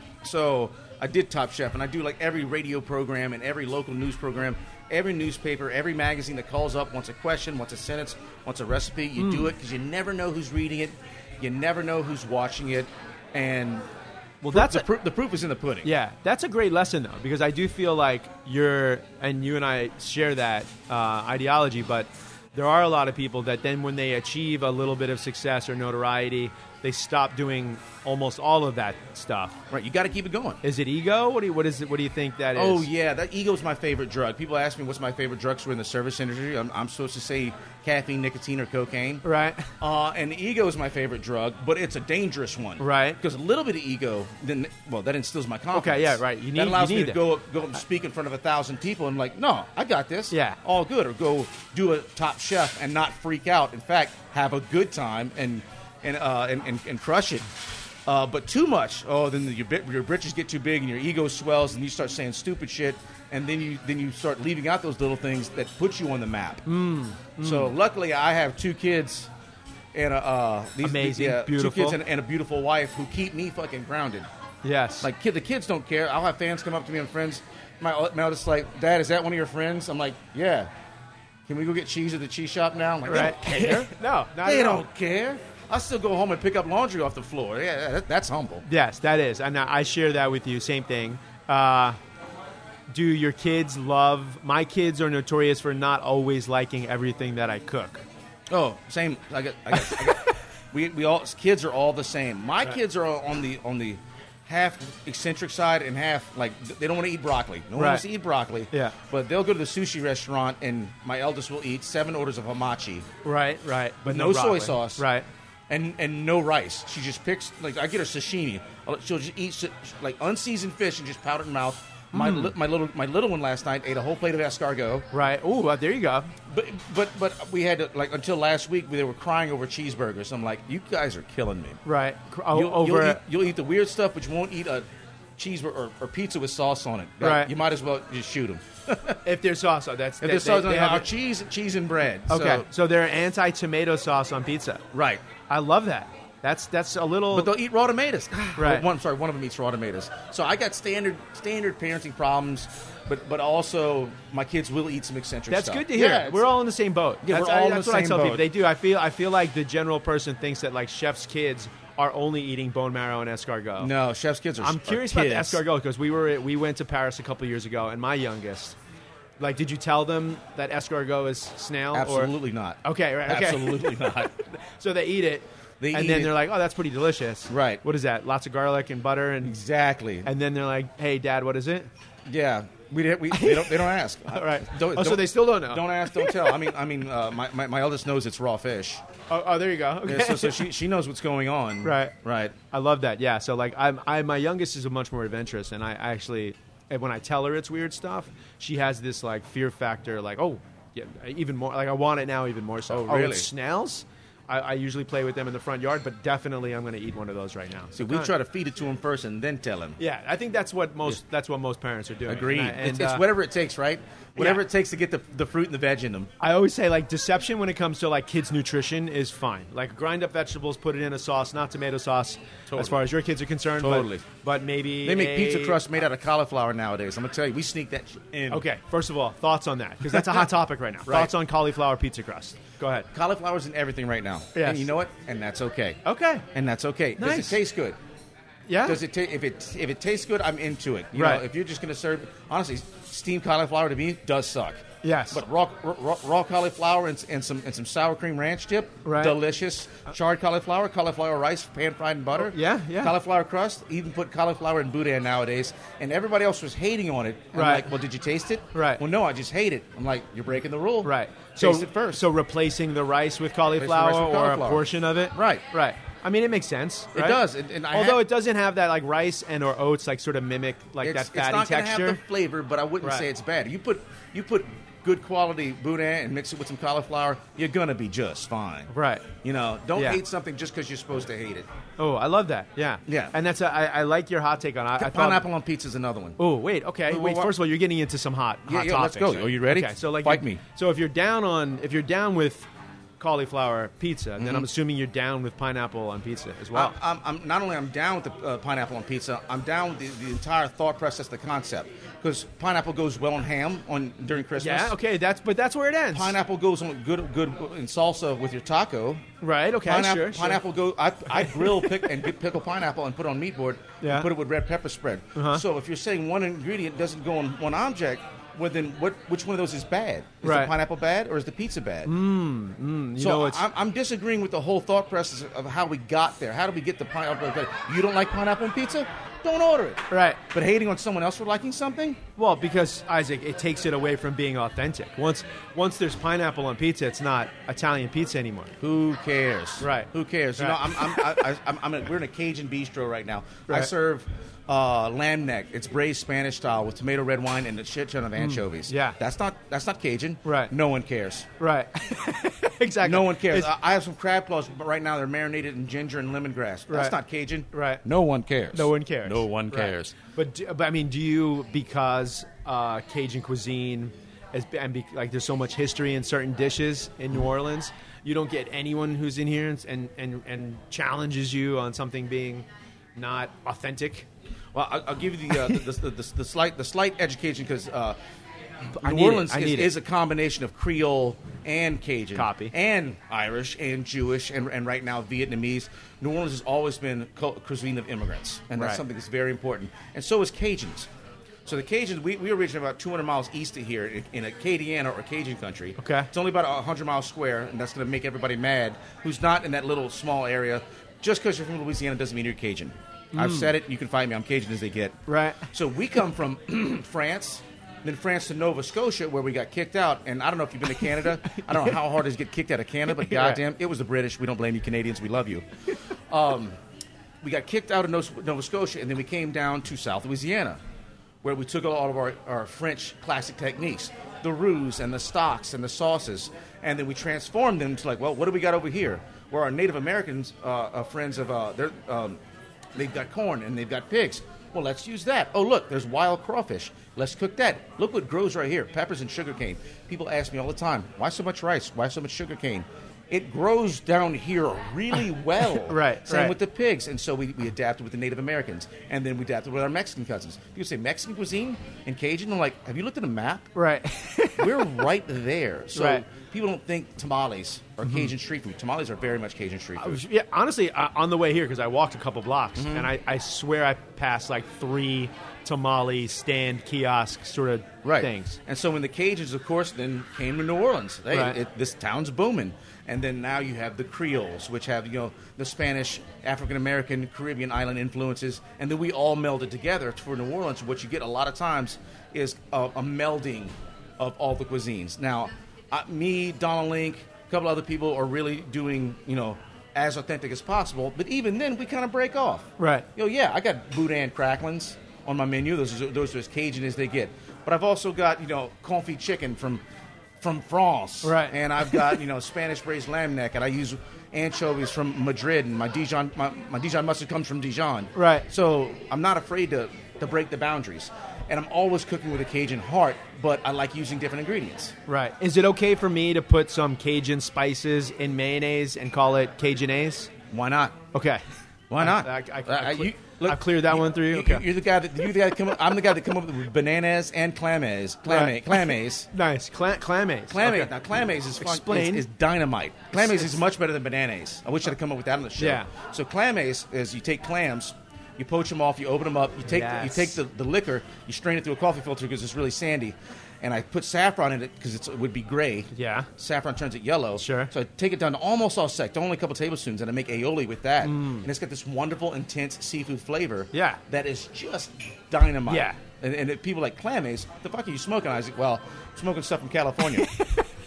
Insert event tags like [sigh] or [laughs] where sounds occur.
So I did Top Chef, and I do like every radio program and every local news program, every newspaper, every magazine that calls up wants a question, wants a sentence, wants a recipe. You Hmm. do it because you never know who's reading it, you never know who's watching it, and Well, proof- that's the, a- proof- the proof is in the pudding. Yeah, that's a great lesson though, because I do feel like you're and you and I share that uh, ideology, but there are a lot of people that then when they achieve a little bit of success or notoriety, they stop doing almost all of that stuff. right. You got to keep it going. Is it ego? What do you, what is it? What do you think that is? Oh yeah, that ego's my favorite drug. People ask me what's my favorite drugs for in the service industry. I'm, I'm supposed to say caffeine, nicotine, or cocaine. Right. [laughs] [laughs] Uh, and ego is my favorite drug, but it's a dangerous one. Right. Because a little bit of ego, then well, that instills my confidence. Okay, yeah, right. You need- that allows you me need to it. go up, go up and speak in front of a thousand people and like, no, I got this. Yeah. all good. Or go do a top chef and not freak out. In fact, have a good time and and uh, and, and, and crush it. Uh, but too much, oh, then your bit, your britches get too big and your ego swells and you start saying stupid shit, and then you then you start leaving out those little things that put you on the map. So Mm. luckily, I have two kids and a uh, these, Amazing, yeah, two beautiful. kids and, and a beautiful wife who keep me fucking grounded. Yes. Like kid, the kids don't care. I'll have fans come up to me and friends. My el- my eldest like, Dad, is that one of your friends? I'm like, Yeah. Can we go get cheese at the cheese shop now? I'm like, right. They don't care. [laughs] no, not they at all. don't care. I still go home and pick up laundry off the floor. Yeah, that, that's humble. Yes, that is, and I I share that with you. Same thing. Uh, do your kids love? My kids are notorious for not always liking everything that I cook. Oh, same. I got. I got, I got [laughs] we we all kids are all the same. My kids are all on the on the half eccentric side and half like th- they don't want to eat broccoli. No one Right. wants to eat broccoli. Yeah. But they'll go to the sushi restaurant and my eldest will eat seven orders of hamachi Right, right. But no, soy broccoli. sauce. Right. And and no rice. She just picks like I get her sashimi. I'll- She'll just eat sa- like unseasoned fish and just powder it in mouth. My, Hmm. li- my little my little one last night ate a whole plate of escargot. Right. Ooh, well, there you go. But but but we had to, like until last week they were crying over cheeseburgers. I'm like, you guys are killing me. Right. Cr- o- You'll, you'll Oh, over. eat, you'll eat the weird stuff, but you won't eat a cheeseburger or, or pizza with sauce on it. Like, Right. You might as well just shoot them. [laughs] if there's sauce, on, that's If they- there's sauce they- on they it, have oh, it. cheese, cheese and bread. Okay, so, So- they're anti-tomato sauce on pizza. right. I love that. That's that's a little. But they'll eat raw tomatoes. [sighs] Right. One, sorry, one of them eats raw tomatoes. So I got standard standard parenting problems, but but also my kids will eat some eccentric that's stuff. good to hear. Yeah, it's- we're all in the same boat. Yeah, that's we're all I, in that's the what I same tell people. boat. They do. I feel I feel like the general person thinks that like chefs' kids are only eating bone marrow and escargot. No, chef's kids are I'm are curious kids. about the escargot because we were we went to Paris a couple years ago, and my youngest, like, did you tell them that escargot is snail? Absolutely not. Okay, right, okay. Absolutely not. Or, [laughs] so they eat it, They and eat then it. they're like, "Oh, that's pretty delicious." Right. What is that? Lots of garlic and butter, and Exactly. and then they're like, "Hey, Dad, what is it?" Yeah, we, did, we they don't they don't ask. [laughs] All right. Don't- oh, so don't- they still don't know. Don't ask, don't tell. I mean, I mean, uh, my, my my eldest knows it's raw fish, Oh, oh, there you go. Okay. Yeah, so, so she she knows what's going on. [laughs] Right. right. [laughs] I love that. Yeah. So like, I'm, I my youngest is a much more adventurous, and I actually, and when I tell her it's weird stuff, she has this like fear factor, like oh, yeah, even more. Like I want it now, even more so. Oh, really? it's snails. I, I usually play with them in the front yard, but definitely I'm going to eat one of those right now. So we kinda- try to feed it to him first and then tell him. Yeah, I think that's what most that's what most parents are doing. Agreed. And I, and, it's, it's uh, whatever it takes, right? Whatever yeah. it takes to get the, the fruit and the veg in them. I always say like deception when it comes to like kids' nutrition is fine. Like grind up vegetables, put it in a sauce, not tomato sauce, as Totally. far as your kids are concerned. but- Totally. But, maybe They make a- pizza crust made out of cauliflower nowadays. I'm gonna tell you, we sneak that shit in. Okay, first of all, thoughts on that because that's a hot topic right now. Right. Thoughts on cauliflower pizza crust. Go ahead. cauliflower's in everything right now. Yes. And you know what? And that's okay. Okay. And that's okay. Nice. Does it taste good? Yeah. Does it ta- if it if it tastes good, I'm into it. You Right. know, if you're just going to serve honestly, steamed cauliflower to me does suck. Yes. But raw raw, raw cauliflower and, s- and some and some sour cream ranch dip, Right. delicious. Charred cauliflower, cauliflower rice, pan fried in butter. Oh, yeah, yeah. Cauliflower crust, even put cauliflower in boudin nowadays, and everybody else was hating on it. I'm Right. like, well, did you taste it? Right. Well, no, I just hate it. I'm like, you're breaking the rule. right. Taste it first. So replacing the rice with cauliflower rice with or cauliflower. a portion of it. Right. Right. I mean, it makes sense. It right? does, and- and I although ha- it doesn't have that like rice and or oats like sort of mimic like it's, that fatty it's not gonna texture. have the flavor, but I wouldn't Right. say it's bad. You put you put good quality boudin and mix it with some cauliflower, you're gonna be just fine. Right. You know, don't Yeah. hate something just because you're supposed to hate it. Oh, I love that. Yeah. Yeah. And that's a, I, I like your hot take on. I, I thought- Pineapple on pizza is another one. Oh wait, okay. Wait, Wait, what- first of all, you're getting into some hot, Yeah, hot yeah, let's topics. go. Are you ready? Okay, so like, Fight you- me. So if you're down on, if you're down with cauliflower pizza, and then Mm-hmm. I'm assuming you're down with pineapple on pizza as well. Well, I'm, I'm not only I'm down with the uh, pineapple on pizza. I'm down with the, the entire thought process, the concept, because pineapple goes well on ham on during Christmas. yeah, okay, that's but that's where it ends. Pineapple goes on good good in salsa with your taco. Right, okay, Pineapple, sure, sure. pineapple go. I, I grill pick and get pickle pineapple and put on meat board. Yeah. And put it with red pepper spread. Uh-huh. So if you're saying one ingredient doesn't go on one object, well then what? Which one of those is bad? Is Right. Mm, the pineapple bad or is the pizza bad? You so know, it's I'm, I'm disagreeing with the whole thought process of how we got there. How do we get the pineapple? on pizza? You don't like pineapple on pizza? Don't order it. right. But hating on someone else for liking something? Well, because Isaac, it takes it away from being authentic. Once once there's pineapple on pizza, it's not Italian pizza anymore. Who cares? Right. Who cares? You Right. know, I'm, I'm, I, I, I'm, I'm in- we're in a Cajun bistro right now. I Right. serve uh, lamb neck. It's braised Spanish style with tomato red wine and a shit ton of anchovies. Mm, yeah. That's not that's not Cajun. Right. No one cares. Right. [laughs] exactly. No one cares. It's- I I have some crab claws, but right now they're marinated in ginger and lemongrass. That's Right. not Cajun. Right. No one cares. no one cares. No one Right. cares. But, do- but I mean, do you because uh, Cajun cuisine is and be, like there's so much history in certain dishes in New Orleans, you don't get anyone who's in here and and and, and challenges you on something being not authentic. Well, I'll, I'll give you the, uh, the, the, the, the slight the slight education because uh, I New need it. Orleans I is, need it. is a combination of Creole and Cajun, Copy. and Irish and Jewish, and, and right now Vietnamese. New Orleans has always been cu- cuisine of immigrants, and that's Right. something that's very important. And so is Cajuns. So the Cajuns, we, we originate about 200 miles east of here in, in Acadiana or Cajun country. Okay. It's only about 100 miles square, and that's going to make everybody mad who's not in that little small area. Just because you're from Louisiana doesn't mean you're Cajun. I've said it. You can find me. I'm Cajun as they get. Mm. Right. So we come from [clears throat] France, then France to Nova Scotia, where we got kicked out. And I don't know if you've been to Canada. I don't know how hard it is to get kicked out of Canada, but Yeah. goddamn, it was the British. We don't blame you, Canadians. We love you. Um, we got kicked out of Nos- Nova Scotia, and then we came down to South Louisiana, where we took all of our, our French classic techniques the roux and the stocks and the sauces and then we transformed them to like, well, what do we got over here? Where our Native Americans, uh, uh, friends of, uh, their, um, they've got corn and they've got pigs. Well, let's use that. Oh, look, there's wild crawfish. Let's cook that. Look what grows right here peppers and sugarcane. People ask me all the time, why so much rice? Why so much sugarcane? It grows down here [laughs] really well. Right, Same right. with the pigs. And so we, we adapted with the Native Americans. And then we adapted with our Mexican cousins. People say Mexican cuisine and Cajun. I'm like, have you looked at a map? Right. We're right there. So Right. Mm-hmm. people don't think tamales are Cajun street food. Tamales are very much Cajun street I food. was- [laughs] yeah, honestly, uh, on the way here because I walked a couple blocks, and I, I swear I passed like three tamale stand kiosk sort of right. things. And so when the Cajuns, of course, then came to New Orleans, they, Right. it, this town's booming. And then now you have the Creoles, which have you know the Spanish, African American, Caribbean island influences, and then we all melded together for New Orleans. What you get a lot of times is a, a melding of all the cuisines. Now, I, me, Donald Link, a couple other people are really doing you know as authentic as possible. But even then, we kind of break off. Right. You know, yeah, I got boudin cracklings on my menu. Those are, those are as Cajun as they get. But I've also got you know confit chicken from from France, Right. And I've got [laughs] you know Spanish braised lamb neck, and I use anchovies from Madrid, and my Dijon my, my Dijon mustard comes from Dijon, Right. So I'm not afraid to to break the boundaries, and I'm always cooking with a Cajun heart, but I like using different ingredients. Right. Is it okay for me to put some Cajun spices in mayonnaise and call it Cajunese? Why not? Okay. Why not? I, I, I, Uh, cle- you- look, I've cleared that one through. you? you- Okay. You're the guy that you're the guy that come up, I'm the guy that come up with bananas and clames, clame, Right. clames. nice. Cla- clamace. Clamace. Okay. Now, clamace is fun. Explain. Is, is dynamite. Clamace is much better than bananas. I wish I'd have come up with that on the show. Yeah. So clamace is you take clams, you poach them off, you open them up, you take the, you Yes. take the, the liquor, you strain it through a coffee filter because it's really sandy, and I put saffron in it because it would be gray. Yeah. Saffron turns it yellow. Sure. So I take it down to almost all sec, to only a couple tablespoons, and I make aioli with that, and it's got this wonderful intense seafood flavor. Mm. Yeah. That is just dynamite. Yeah. And, and if people like clamace, the fuck are you smoking, Isaac? Well, smoking stuff [laughs] from California.